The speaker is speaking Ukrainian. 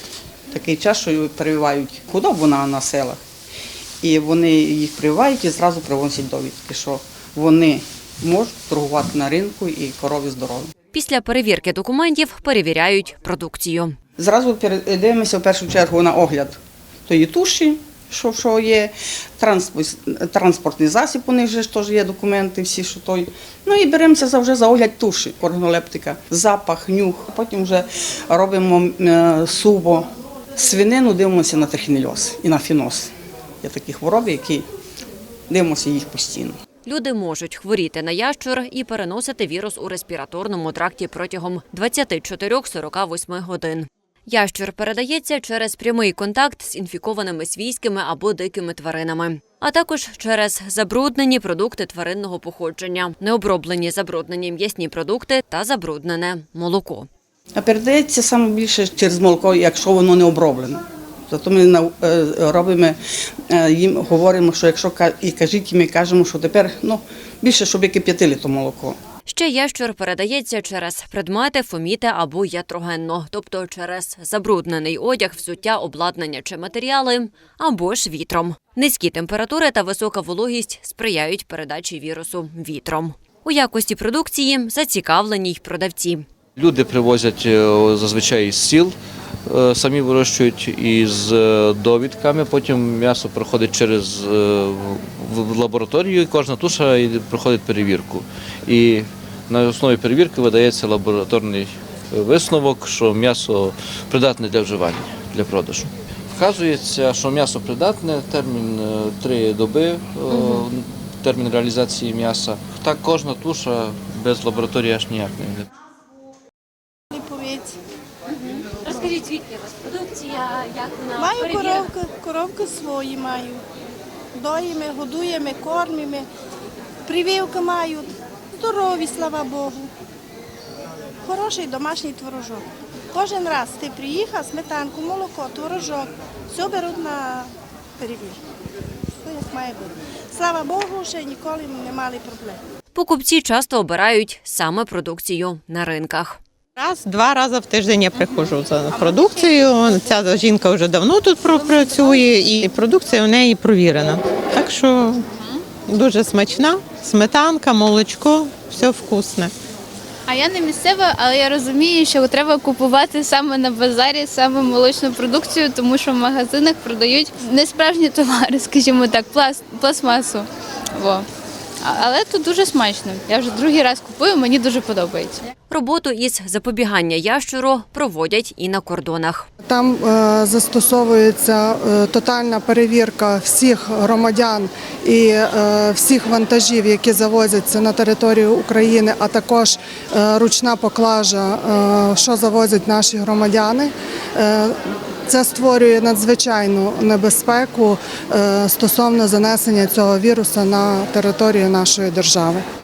такий час, що прививають худобу на, на селах. І вони їх прививають і зразу привозять довідки, що вони можуть торгувати на ринку і корові здорові. Після перевірки документів перевіряють продукцію. Зразу дивимося в першу чергу на огляд тої туші, що, що є, транспорт, транспортний засіб, у них же ж теж є документи, всі, що той. Ну і беремося за, вже за огляд туші, органолептика, запах, нюх. Потім вже робимо е, субо свинину, дивимося на трихінельоз і на фіноз. Є такі хвороби, які дивимося їх постійно. Люди можуть хворіти на ящур і переносити вірус у респіраторному тракті протягом 24-48 годин. Ящур передається через прямий контакт з інфікованими свійськими або дикими тваринами, а також через забруднені продукти тваринного походження, необроблені забруднені м'ясні продукти та забруднене молоко. А передається саме більше через молоко, якщо воно не оброблено. Зато ми е, робимо е, їм, говоримо, що якщо і кажіть, ми кажемо, що тепер ну, більше, щоб кип'ятили то молоко. Ще ящур передається через предмети, фоміти або ятрогенно, тобто через забруднений одяг, взуття, обладнання чи матеріали, або ж вітром. Низькі температури та висока вологість сприяють передачі вірусу вітром. У якості продукції зацікавлені й продавці. Люди привозять е, зазвичай із сіл, е, самі вирощують із е, довідками. Потім м'ясо проходить через в- лабораторію, і кожна туша проходить перевірку. І на основі перевірки видається лабораторний е, висновок, що м'ясо придатне для вживання, для продажу. Вказується, що м'ясо придатне, термін е, три доби, е, термін реалізації м'яса. Так кожна туша без лабораторії аж ніяк не йде. Розкажіть, звідки у вас продукція, як вона Маю коровки, коровки свої маю. Доїмо, годуємо, кормимо. Прививки мають. Здорові, слава Богу. Хороший домашній творожок. Кожен раз ти приїхав, сметанку, молоко, творожок. Все беруть на перевірку. Все як має бути. Слава Богу, ще ніколи не мали проблем. Покупці часто обирають саме продукцію на ринках. Раз, два рази в тиждень я приходжу за продукцією. Ця жінка вже давно тут працює, і продукція у неї провірена. Так що дуже смачна, сметанка, молочко, все вкусне. А я не місцева, але я розумію, що треба купувати саме на базарі, саме молочну продукцію, тому що в магазинах продають несправжні товари, скажімо так, пласт, пластмасу. Во. Але тут дуже смачно. Я вже другий раз купую, мені дуже подобається. Роботу із запобігання ящуру проводять і на кордонах. Там е, застосовується е, тотальна перевірка всіх громадян і е, всіх вантажів, які завозяться на територію України, а також е, ручна поклажа, е, що завозять наші громадяни. Це створює надзвичайну небезпеку е, стосовно занесення цього вірусу на територію нашої держави.